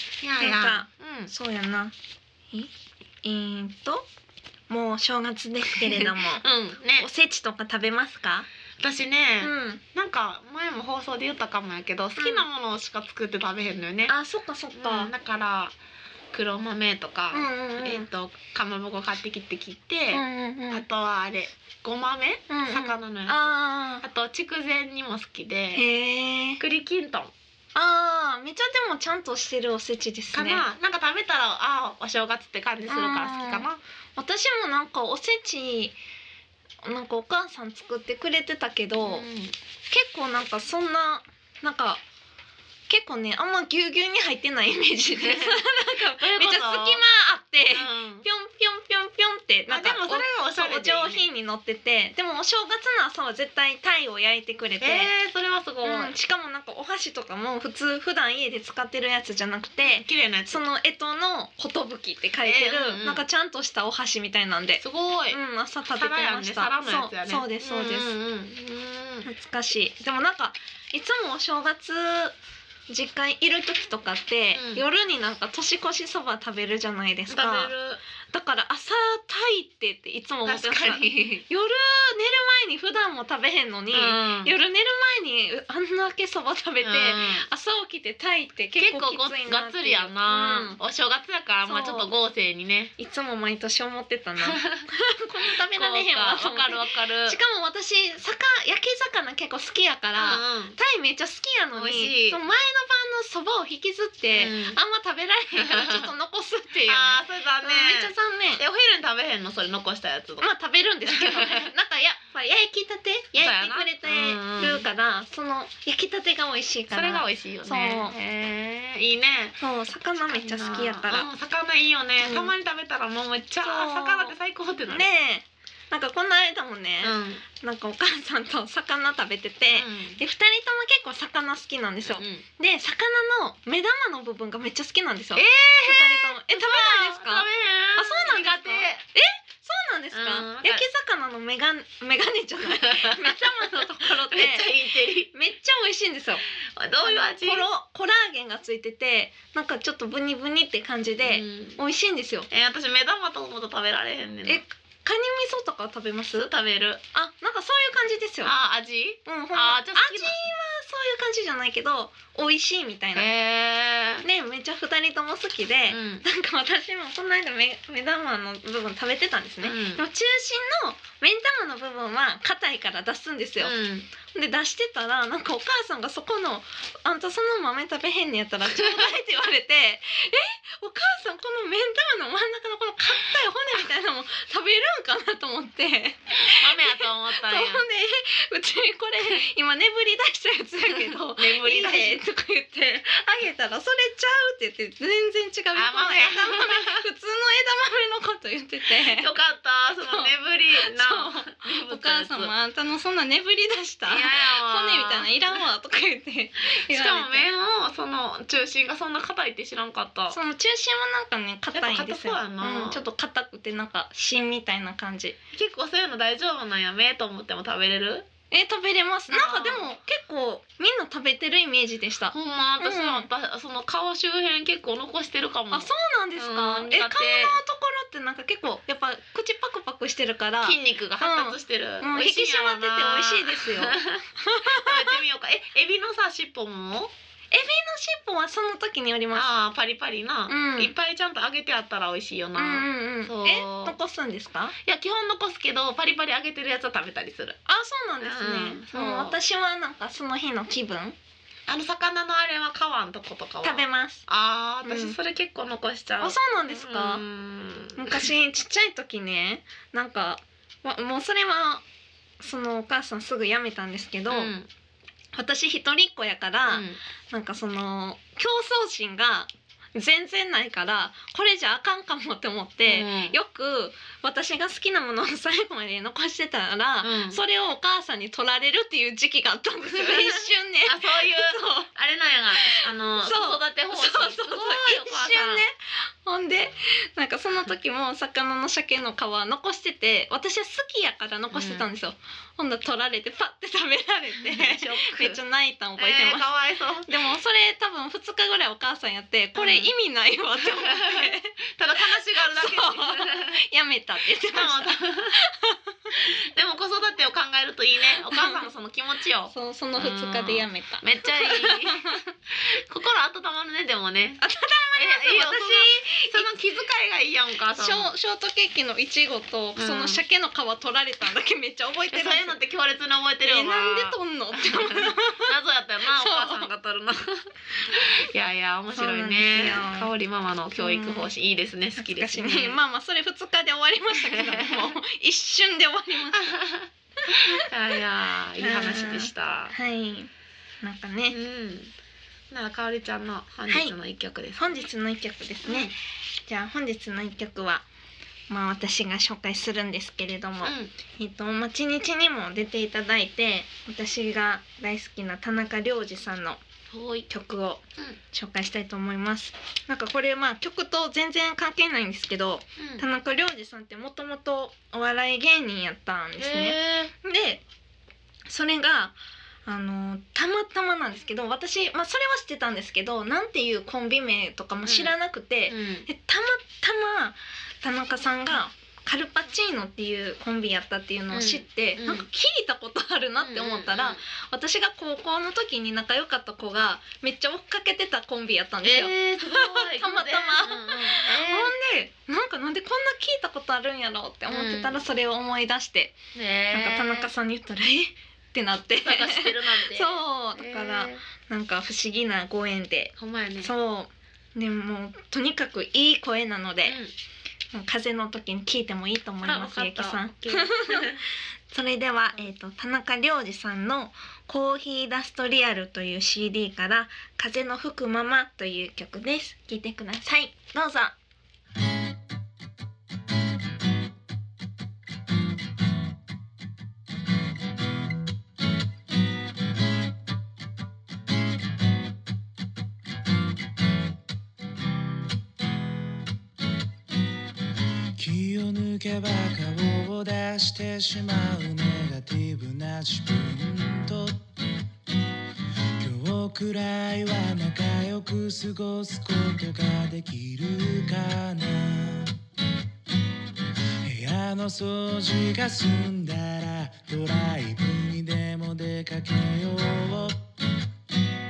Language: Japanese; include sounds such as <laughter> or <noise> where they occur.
いやいなんやか。うん。そうやなええー、っともう正月ですけ <laughs> れどもうん、ねお、せちとか食べますか私うね、んなんか前も放送で言ったかもやけど、好きなものしか作って食べへんのよね。あそっかそっうかんだから黒豆とか、うんうんうんえっ、とかまぼこ買ってきて切って、うんうんうあんとはあれごまめ、うんうん魚のやつああーと筑前煮も好きでへえ栗きんとんあーめっちゃでもちゃんとしてるおせちですかねな、なんか食べたらあーお正月って感じするから好きかな私もなんかおせちなんかお母さん作ってくれてたけど、うん結構なんかそんななんか結構ねあんまぎゅうぎゅうに入ってないイメー <laughs> ジですなんかどういうめこっとちゃ隙間あって、うんぴょんぴょんぴょんぴょんってなあんでかもそれがおしゃれおでいいね上品に乗っててでもお正月の朝は絶対鯛を焼いてくれて、えー、それはすごい、うんしかもなんかお箸とかも普通普段家で使ってるやつじゃなくて、綺麗なやつその干支の寿って書いてる、えーうんうんなんかちゃんとしたお箸みたいなんで、すごい、うん、朝食べて皿やまんしねた。皿のやつやねそうそうですそうです、んうんうんうん懐かしい。でもなんかいつもお正月実家にいる時とかって、うん夜になんか年越しそば食べるじゃないです食か。べだから朝炊いてっていつも思ってまるした。確か夜寝に、る前に普段も食べへんのに、うん夜寝る前にあんなけそば食べて。うん朝起きて炊いて結結構き構ごついながっていうつりやな、うんお正月だからまあちそょうっと豪勢にねいつも毎年思って <laughs> たなこんな食べこうかられへん <laughs> わわと思っかてるわかるしかも私魚焼き魚結構好きやから、うんうんタイめっちゃ好きやの美味しにいその前の晩のそばを引きずって、うんあんま食べられへんからちょっと残すっていう、ね、 <laughs> あーそれ残うん念めっちゃ残念えお昼に食べへんのそれ残したやつとか、まあ食べるんですけどなんかやっぱ焼きたて焼いてくれてるからその焼きたてが美味しいかそられが美味しいよねそうへえいいねそう魚めっちゃ好きやからうん魚いいよね、うんたまに食べたらもうめっちゃそうあ魚って最高ってなるねえなんかこの間もねう、ん、なんかお母さんと魚食べてて、で2人とも結構魚好きなんですよ、うんで魚の目玉の部分がめっちゃ好きなんですよえー二人ともえ食べないですか食べへんあそうなんですかそうなんですかうん焼き魚のメガネメガネじゃない <laughs> 目玉のところっ苦手めっちゃてインテリ <laughs> めっちゃ美味しいんですよどういう味コロコラーゲンがついててなんかちょっとブニブニって感じうで、ん美味しいんですよえ私目玉と思うと食べられへんねんなえカニ味噌とか食べますあ食べるなんかそういう感じですよあ味うんほんまあ味ちょはっと好きなそういう感じじゃないけど美味しいみたいな、へねめっちゃ二人とも好きで、えうんなんか私もこの間目目玉の部分食べてたんですね、うんでも中心の目玉の部分は硬いから出すんですよ、うんで出してたらなんかお母さんがそこの「あんたその豆食べへんねやったらちょうだい」って言われて「えお母さんこの目玉の真ん中のこの硬い骨みたいなのも食べるんかな?」と思って豆やと思ったそうんやでうちにこれ今眠り出したやつやけど。 <laughs> 眠いいりだしねとか言ってあげたらそれちゃうって言って全然違う枝あまだや豆普通の枝豆のこと言ってて <laughs> よかったその眠りなそう眠おったや母つさんもあんたのそんな眠り出した嫌やわ骨みたいないらんわとか言ってし言かわもれて麺をその中心がそんな硬いって知らんかったその中心もなんかね硬いんですよやっぱ硬そうやなうんちょっと硬くてなんか芯みたいな感じ結構そういうの大丈夫なんやめと思っても食べれるえ食べれますなんあかーでも結構みんな食べてるイメージでしたほんま私は、うんばその顔周辺結構残してるかもあそうなんですかうんえ苦顔のとこ手ろってなんか結構やっぱ口パクパクしてるから筋肉が発達してる、うん、美引味きしいんや締まろっなてて美味しいですよ。エビの食べてみようかえエビのさ尻尾も尻尾はその時によります。あーパリパリな、うんいっぱいちゃんと揚げてあったら美味しいような、んいうん。そううんえ、残すんですか？や基本残すけどパリパリ揚げてるやつは食べたりするあ、そうなんですね。うんもう私はなんかその日の気分あの魚のあれはカワンとことかは食べますああうん私それ結構残しちゃう、あそうなんですか、うーん昔ちっちゃい時ねなんかわもうそれはそのお母さんすぐ辞めたんですけど、うん私一人っ子やから、なんかその競争心が全然ないからこれじゃあかんかもって思って、うんよく私が好きなものを最後まで残してたら、うんそれをお母さんに取られるっていう時期があったん <laughs> ですよ一瞬ね。あそういうそうあれなんやがあの子そう育て方針そうすそうごいそうお一母さん瞬ねほんでなんかその時も魚の鮭の皮残してて私は好きやから残してたんですよ、ほんだら取られてパッて食べられ <laughs> てめっちゃ泣いたん覚えてえーますか、わいそうでもそれ多分2日ぐらいお母さんやってこれ意味ないわって思って <laughs> ただ悲しがるだけですやめたって言ってまし <laughs> でも子育てを考えるといいねお母さんのその気持ちたをそうその2日でやめためっ <laughs> ちゃいい心温まるねでもね温ますいいよ私そのその気遣いがいいやんお母さんシのョショートケーキのいちごとうんその鮭の皮取られたんだけめっちゃ覚えてえるそういうのって強烈に覚えてるよえななんで取んのって思って謎やったよなおそう母さん <laughs> が取るのいやいや面白いそうねなんですよ香りママの教育方針いいですね好きですね懐かしいまあまあそれ2日で終わりましたけど <laughs> もう一瞬で終わりましい <laughs> やいやいい話でしたたはいなんかうねんなら香りちゃんの本日の一曲です、本日の一曲ですね、じゃあ本日の一曲はまあ私が紹介するんですけれども、えっと「まちにち」にも出ていただいて私が大好きな田中良次さんのうんはい曲をうん紹介したいと思います、なんかこれまあ曲と全然関係ないんですけど田中良次さんってもともとお笑い芸人やったんですね、へでそれがあのたまたまなんですけど私、まあ、それは知ってたんですけどなんていうコンビ名とかも知らなくて、えうんでたまたま田中さんがカルパチーノっていうコンビやったっていうのを知って、うんうんなんか聞いたことあるなって思ったら、うん私が高校の時に仲良かった子がめっちゃ追っかけてたコンビやったんですよ。えーすごいたまたまうんうんほんでなんかなんでこんな聞いたことあるんやろうって思ってたらそれを思い出して、えなーんか田中ねさんに言ったら「えっ?」ってなってえ探してるなんてそうだから、えーなんか不思議なご縁で、ほんまやねうそうでもうとにかくいい声なので、んもう風邪の時に聞いてもいいと思いあまわすかゆっきたさオんッケー <laughs> それでは、えー、と田中良次さんの「コーヒーダストリアル」という CD から「風の吹くまま」という曲です聴いてくださいどうぞ気を抜けば顔を出してしまうネガティブな自分と今日くらいは仲良く過ごすことができるかな部屋の掃除が済んだらドライブにでも出かけよう